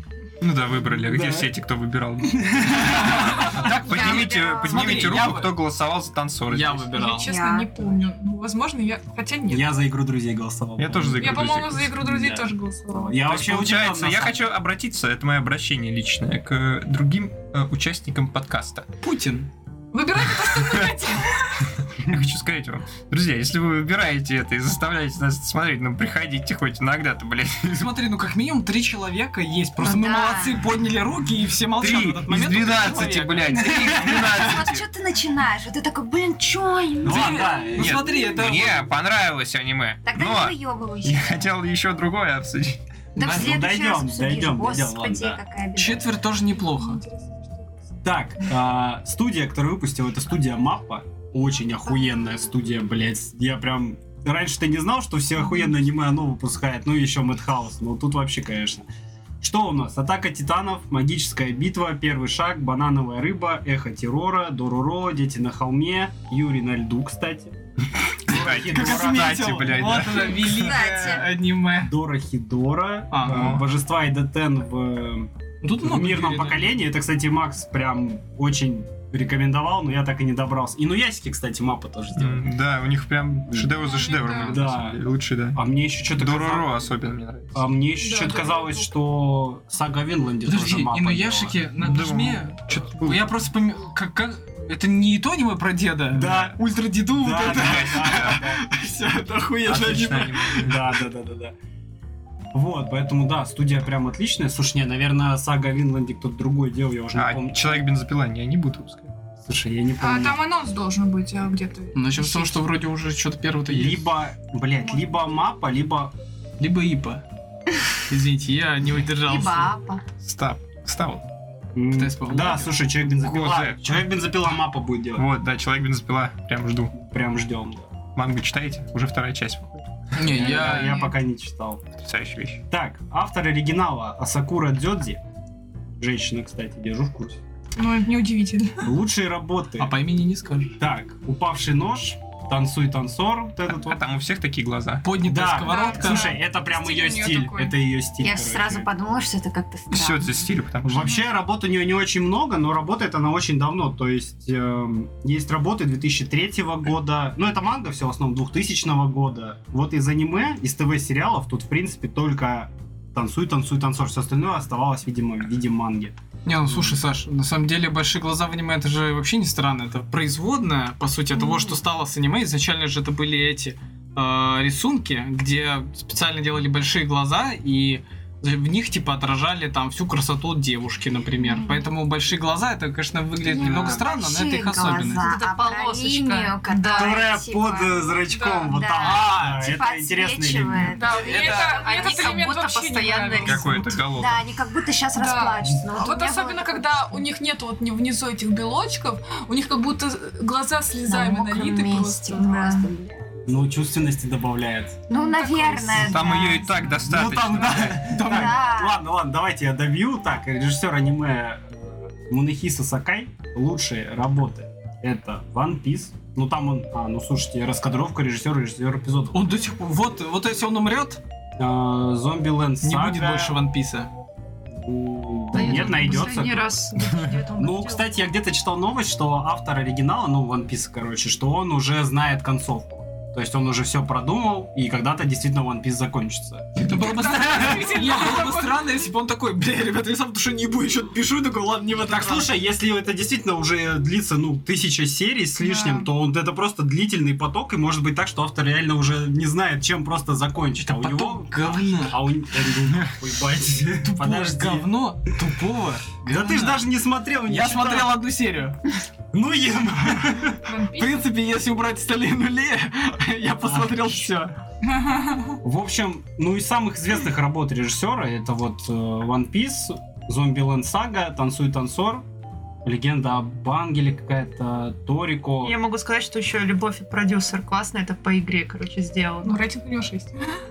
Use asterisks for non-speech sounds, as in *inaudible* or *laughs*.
Ну да, выбрали. А Где Да. все те, кто выбирал? Так, Я поднимите, выбирала. поднимите Смотри, я руку, бы- кто голосовал за танцора. Я здесь. Я, выбирал. честно, не помню. Ну, возможно, я... Хотя нет. Я за «Игру друзей» голосовал. Я тоже за Я, «Игру по-моему, друзей» за игру друзей Да. тоже Я голосовала. То есть, А вообще удивлен, получается, на я самом- хочу обратиться, это мое обращение личное, к другим э, участникам подкаста. Путин. Выбирайте то, что вы хотите. Я хочу сказать вам, друзья, если вы выбираете это и заставляете нас это смотреть, ну приходите хоть иногда-то, блядь. Смотри, ну как минимум три человека есть. Просто Ну мы да. молодцы, подняли руки и все молчат. Три в этот из момент. Три 12, человека. блядь, три из 12. Вот что ты начинаешь? Вот ты такой, блин, чё? им? Ну, ладно, да. Ну Нет, смотри, это... Мне понравилось аниме, Тогда но не Ну я выебывайся. хотел еще другое обсудить. Да в Ну, следующий дойдем, раз обсудишь. дойдем, дойдем, Господи, ладно, да. какая беда. Четверть тоже неплохо. Так, а, студия, которую выпустила, это студия Маппа. Очень охуенная студия, блядь. Я прям... Раньше ты не знал, что все охуенное аниме оно выпускает, ну и еще Мэтхаус, но тут вообще, конечно. Что у нас? Атака титанов, магическая битва, первый шаг, банановая рыба, эхо террора, Дороро, дети на холме, Юрий на льду, кстати. Кстати, Как кстати, Заметил. блядь, Вот да. это Кстати. великое аниме. Дора Хидора, Ага. э, божества и Детен в Тут в много Ну, мирном юридов. поколении. Это, кстати, Макс прям очень рекомендовал, но я так и не добрался. И ну ясики, кстати, мапа тоже сделали. М, Да, у них прям шедевр за шедевром. Да. Лучше, да. А мне еще что-то Дороро особенно мне нравится. А мне еще Да, что-то да, казалось, да. что сага о Винланде тоже Подожди, мапа. и на Яшике на- Да, нажми. чё-то Ну, было. Я просто помню, как, как- Это не то аниме про деда? Да. Ультра деду, делала. вот Да, это. *laughs* да, да, Все, это охуенно Отличное аниме. аниме. да, да, да, да, да, да. Вот, поэтому да, студия прям отличная. Слушай, не, наверное, сага о Винланде кто-то другой делал, я уже не А помню. человек бензопила не они будут выпускать. Слушай, я не А, помню. Там анонс должен быть а, где-то. Начнем Ну, с того, что вроде уже что-то первое-то есть. Либо, блядь, либо мапа, либо... Либо ипа. Извините, я не И удержался. баба. Став. Став. М, Кстати, по-моему, Да, нет. слушай, человек бензопила. Гозе. Человек бензопила мапа будет делать. Вот, да, человек бензопила. Прям жду. Прям ждем. Мангу читаете? Уже вторая часть выходит. Не, Да, я... я пока не читал. Потрясающая вещь. Так, автор оригинала Асакура Дзёдзи. Женщина, кстати, держу в курсе. Ну, это неудивительно. Лучшие работы. А по имени не скажешь. Так, упавший нож, танцуй танцор, вот этот А вот. *laughs* там у всех такие глаза. Поднятая Да. сковородка. Да. Слушай, это прям Стиль ее у неё стиль. такой. Это ее стиль. Я же короче. сразу подумала, что это как-то странно. Все это стиль, потому что... Вообще работ у нее не очень много, но работает она очень давно. То есть эм, есть работы 2003 года. Ну, это манга все в основном 2000 года. Вот из аниме, из ТВ-сериалов тут, в принципе, только танцуй, танцуй, танцор. Все остальное оставалось, видимо, в виде манги. Не, ну слушай, Саш, на самом деле большие глаза в аниме это же вообще не странно. Это производная, по сути, от того, что стало с аниме. Изначально же это были эти э, рисунки, где специально делали большие глаза и в них типа отражали там всю красоту девушки, например. Мгм. Поэтому большие глаза это, конечно, выглядит Да. немного странно, но это Большие их глаза, особенность. Вот эта а про полосочка. линию, Да. которая, А, Которая типа, под э, зрачком да, вот да. там. А, Да, типа это интересный элемент. отсвечивает. Да, мне Это- это, мне они этот как элемент будто вообще не постоянно нравился. Какой-то голов. Да, они как будто сейчас Да. расплачутся. но А у вот меня было особенно, такое когда у ощущение. них нет вот ни- внизу этих белочков, у них как будто глаза на слезами мокром налиты месте. просто. да. Ну, чувственности добавляет. Ну, Ну, такой наверное, Там да. ее и так Ну, достаточно. там, да. Давай. Да. Ладно, ладно, давайте я добью. Так, режиссер аниме э, Мунехиса Сакай. Лучшие работы. Это One Piece. Ну там он, а, ну слушайте, раскадровка режиссера, режиссер эпизодов. Он до сих пор. Вот, вот если он умрет, Зомби Лэнд не будет больше Ван Писа. Да я нет, только найдется. Последний раз в 2009 Ну, году. кстати, я где-то читал новость, что автор оригинала, ну, One Piece, короче, что он уже знает концовку. То есть он уже все продумал, и когда-то действительно One Piece закончится. Это было бы странно. Не, было бы странно, если бы он такой, бля, ребят, я сам потому что не буду, что-то пишу, и такой, ладно, не в этот Так, раз». слушай, если это действительно уже длится, ну, тысяча серий с лишним, Да. то он, это просто длительный поток, и может быть так, что автор реально уже не знает, чем просто закончить. Это а у потом него... говно. А у него... *laughs* Тупое Подожди. говно, тупого Да ты же даже не смотрел, не Я читал. смотрел одну серию. Ну, ем. В принципе, если убрать остальные нули, *laughs* я посмотрел все. В общем, ну из самых известных работ режиссера это вот э, One Piece, Зомбиленд Сага, Танцуй танцор, Легенда об Ангеле какая-то, Торико. Я могу сказать, что еще любовь и продюсер классно это по игре, короче, *laughs* Ну, сделано. рейтинг у него Ну, 6.